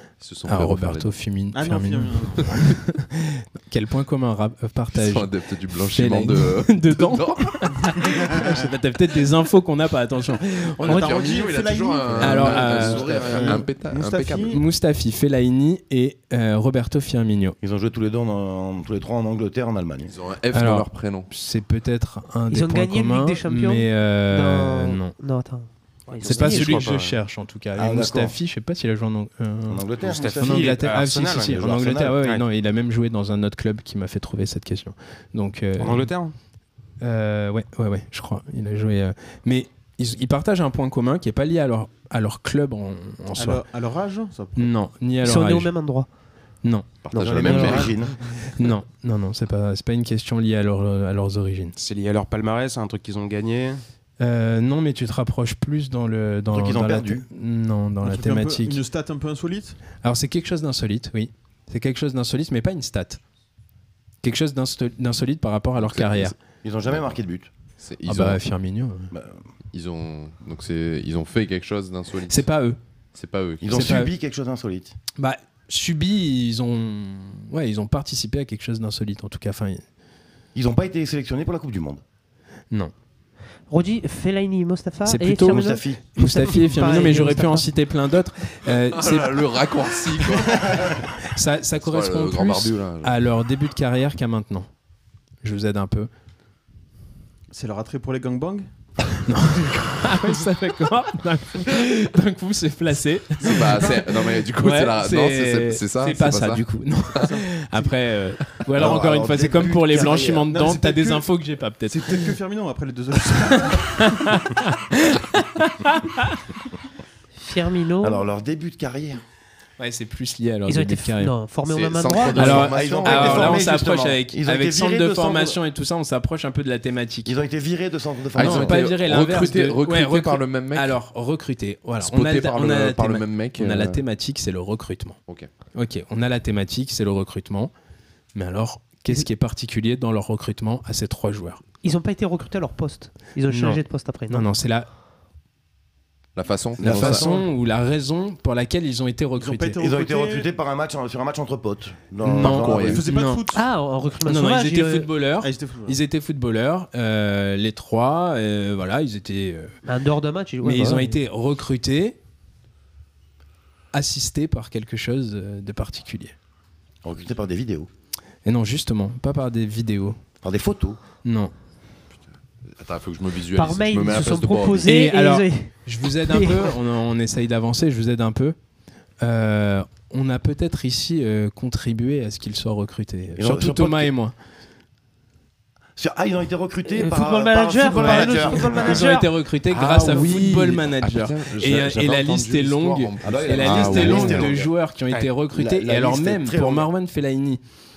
Ils se sont fait Alors, refaire Ah, Roberto Fumin- Ah non, Firmino. finalement. Quel point commun ra- euh, les- Ils partagent sont adeptes du blanchiment Fellaini de. dedans Non, Je sais pas, t'as peut-être des infos qu'on n'a pas, attention. On On aurait- a pas Firmino, redit il a toujours un, Fellaini. Alors, un- un euh, sourire Mustafi, impéta- Mustafi. impeccable. Mustafi, Fellaini et euh, Roberto Firmino. Ils ont joué tous les deux en- en- tous les trois en Angleterre, en Allemagne. Ils ont un F dans Alors, leur prénom. C'est peut-être un Ils des ont points gagné le communs, Ligue des Champions mais euh, Dans- non. Non, attends. Ouais, ils ont C'est pas gagné, celui crois que je pas. cherche en tout cas. Ah, Et d'accord. Mustafi, je sais pas s'il a joué en, Ang- euh, En Angleterre, Mustafi, en Mustafi, il est Angleterre. à Ah, si, si, Arsenal, si, il joue en à Angleterre, ouais, ouais, Ouais. non, il a même joué dans un autre club qui m'a fait trouver cette question. Donc, euh, En Angleterre hein. euh, ouais, ouais, ouais, je crois. Il a joué. euh, Mais ils, ils partagent un point commun qui est pas lié à leur, à leur club en, en À soi. leur- à leur âge, ça Non, ni à Ils leur sont nés au âge. même endroit. Non, Partagent Ils ont la les même mêmes origine. origines. non, non, non, c'est pas, c'est pas une question liée à, leur- à leurs origines. C'est lié à leur palmarès, c'est un truc qu'ils ont gagné. Euh, non, mais tu te rapproches plus dans le. Dans, truc qu'ils ont dans la perdu. thé- Non, dans Un la truc un peu- thématique. Une stat un peu insolite Alors c'est quelque chose d'insolite, oui. C'est quelque chose d'insolite, mais pas une stat. Quelque chose d'insto- d'insolite par rapport à leur C'est- carrière. Ils ont jamais marqué de but. c'est- Ah Ils bah ont- Firmino. euh. ils ont donc c'est ils ont fait quelque chose d'insolite. C'est pas eux. C'est pas eux. qui- Ils ont C'est pas- subi quelque chose d'insolite. Bah subi, ils ont, ouais, ils ont participé à quelque chose d'insolite en tout cas. Enfin, y- Ils n'ont pas été sélectionnés pour la Coupe du Monde. non. Rodi, Fellaini, Mostafa. C'est et plutôt Firmino. Mustafi. Mustafi et Firmino, Pareil, mais j'aurais pu Mustafa. en citer plein d'autres. Euh, Ah c'est- là, le raccourci quoi. ça, ça correspond le grand plus barbu, là. à leur début de carrière qu'à maintenant. Je vous aide un peu. C'est leur attrait pour les gangbangs Ah oui, ça fait quoi D'un coup- D'un coup, c'est placé. C'est pas- c'est- non mais du coup Ouais, c'est la- non, c'est c'est- c'est ça. C'est pas, ça, du coup. Non. Après, euh, ou alors Alors, encore alors, une fois, c'est début comme de pour les carrière. blanchiments de Non, dents, c'est t'as peut-être des que- infos que j'ai pas peut-être. C'est peut-être que Firmino après les deux autres. Firmino. Alors, leur début de carrière. Ouais, c'est plus lié à leur ils ont début été de carrière. non, formés au C'est même centre endroit. de Alors, ah, formation. ils ont été Alors là, on formés, s'approche justement. avec, Ils ont avec été centre virés de de centre- formation et tout ça, on s'approche un peu de la thématique. Ils ont été virés de centre de Ah, ils Non, ont formation. pas été viré, l'inverse recrutés, de- recrutés ouais, recru- par le même mec. Alors, recruter. Voilà, on a, spotés le- par, on a le, la par le théma- même mec. on a la euh, thématique, c'est le recrutement. Ok. Ok, on a la thématique, c'est le recrutement. Mais alors, qu'est-ce qui est particulier dans leur recrutement à ces trois joueurs Ils n'ont pas été recrutés à leur poste. Ils ont Non. changé de poste après. Non, non, c'est la, La façon. la Non, dont ça- façon ou la raison pour laquelle ils ont été recrutés. Ils ont été recrutés par un match en- sur un match entre potes. Dans- Non, dans la encore, rue. ouais. Ils faisaient pas Non. de foot. Ah, en recrutement Non, non, sauvage, ils étaient euh, footballeurs. Ah, ils étaient fous, ouais. Ils étaient footballeurs, euh, les trois, euh, voilà, ils étaient. euh, En dehors d'un match. ouais, mais bah ils ont ouais. été recrutés, assistés par quelque chose euh, de particulier. Recrutés par des vidéos, Et non, justement, pas par des vidéos. par des photos. Non. Attends, faut que je me visualise. Par Je mail, me mets à ils la se place sont de Bob. Et proposés. et alors- ils ont- Je vous aide un peu, on, on essaye d'avancer, je vous aide un peu. Euh, on a peut-être ici euh, contribué à ce qu'ils soient recrutés. Et Surtout sur- sur Thomas podcast- et moi. Sur- Ah, ils ont été recrutés Euh, par Football euh, par un Manager, football par un autre manager. Football Ils ont Manager. été recrutés Ah grâce à oui. Football Ah, Manager. putain, Et- euh, j'a- j'avais et la entendu liste est l'histoire longue. en plus. Ah bah, Et la Ah, liste ouais. est longue liste est de longue. joueurs qui ont été Ouais. recrutés. La- la et alors liste est même très pour longue. Marwan Fellaini,